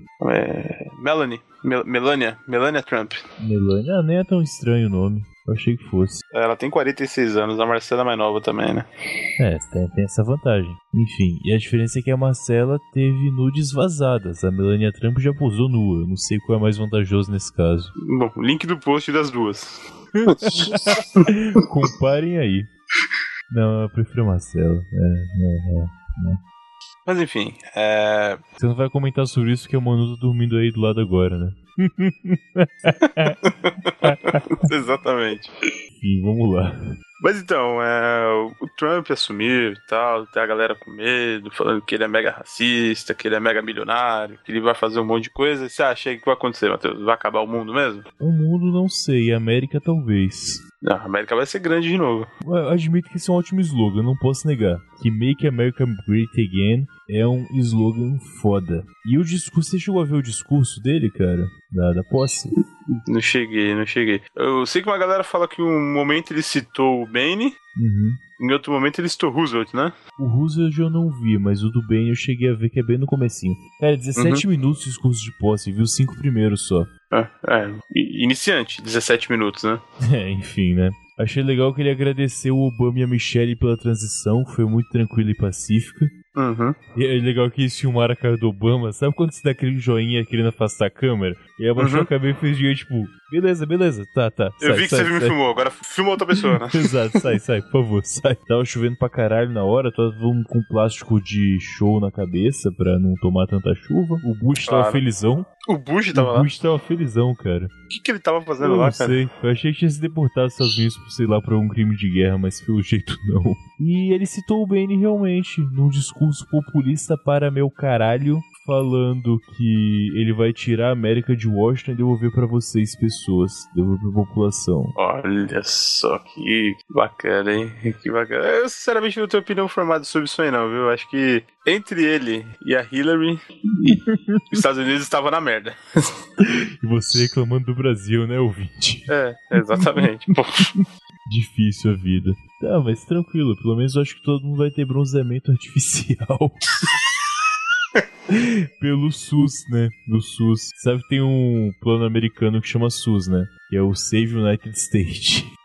É, Melanie. Mel- Melania. Melania Trump. Melania, ah, nem é tão estranho o nome. Eu achei que fosse. Ela tem 46 anos, a Marcela é mais nova também, né? É, tem, tem essa vantagem. Enfim, e a diferença é que a Marcela teve nudes vazadas. A Melania Trump já posou nua. Eu não sei qual é mais vantajoso nesse caso. Bom, link do post das duas. Comparem aí. Não, eu prefiro Marcelo. É, é, é. Mas enfim, é... Você não vai comentar sobre isso que o Manu tá dormindo aí do lado agora, né? exatamente. Enfim, vamos lá. Mas então, é... o Trump assumiu e tal, tem a galera com medo, falando que ele é mega racista, que ele é mega milionário, que ele vai fazer um monte de coisa. E Você acha aí que vai acontecer, Matheus? Vai acabar o mundo mesmo? O Um mundo não sei, a América talvez. Não, a América vai ser grande de novo. Eu admito que esse é um ótimo slogan, não posso negar. Que Make America Great Again é um slogan foda. E o discurso, você chegou a ver o discurso dele, cara? Da, da posse? Não cheguei, não cheguei. Eu sei que uma galera fala que em um momento ele citou o Bane, Uhum. em outro momento ele citou o Roosevelt, né? O Roosevelt eu não vi, mas o do Ben eu cheguei a ver que é bem no comecinho. Cara, 17 minutos de discurso de posse, viu? Cinco primeiros só. É, é, i- iniciante, 17 minutos, né? É, enfim, né? Achei legal que ele agradeceu o Obama e a Michelle pela transição, que foi muito tranquila e pacífica. Uhum. E é legal que eles filmaram a cara do Obama. Sabe quando você dá aquele joinha querendo afastar a câmera? E aí abaixou Uhum. a cabeça e fez joinha, tipo, beleza, beleza, tá, tá. Eu sai, vi que sai, você me sai. filmou, agora filma outra pessoa, né? Exato, sai, sai, por favor, sai. Tava chovendo pra caralho na hora, tava todo mundo com plástico de show na cabeça pra não tomar tanta chuva. O Bush tava Claro. felizão. O Bush tava lá. o O Bush tava felizão, cara. que, que ele tava Uhum. Eu fazendo não Tá lá, cara? sei. Eu achei que tinha se deportado dos Estados Unidos, sei lá, por algum crime de guerra, mas pelo jeito não. E ele citou o Bane realmente, num discurso populista para meu caralho, falando que ele vai tirar a América de Washington e devolver pra vocês, pessoas, devolver pra população. Olha só que bacana, hein? Que bacana. Eu sinceramente não tenho opinião formada sobre isso aí, não, viu? Eu Acho que entre ele e a Hillary, os Estados Unidos estavam na merda. E você reclamando do Brasil, né, ouvinte? É, exatamente. Pô, Difícil a vida. Tá, mas tranquilo, pelo menos eu acho que todo mundo vai ter bronzeamento artificial. Pelo SUS, né? Do SUS. Sabe que tem um plano americano que chama SUS, né? Que é o Save United States.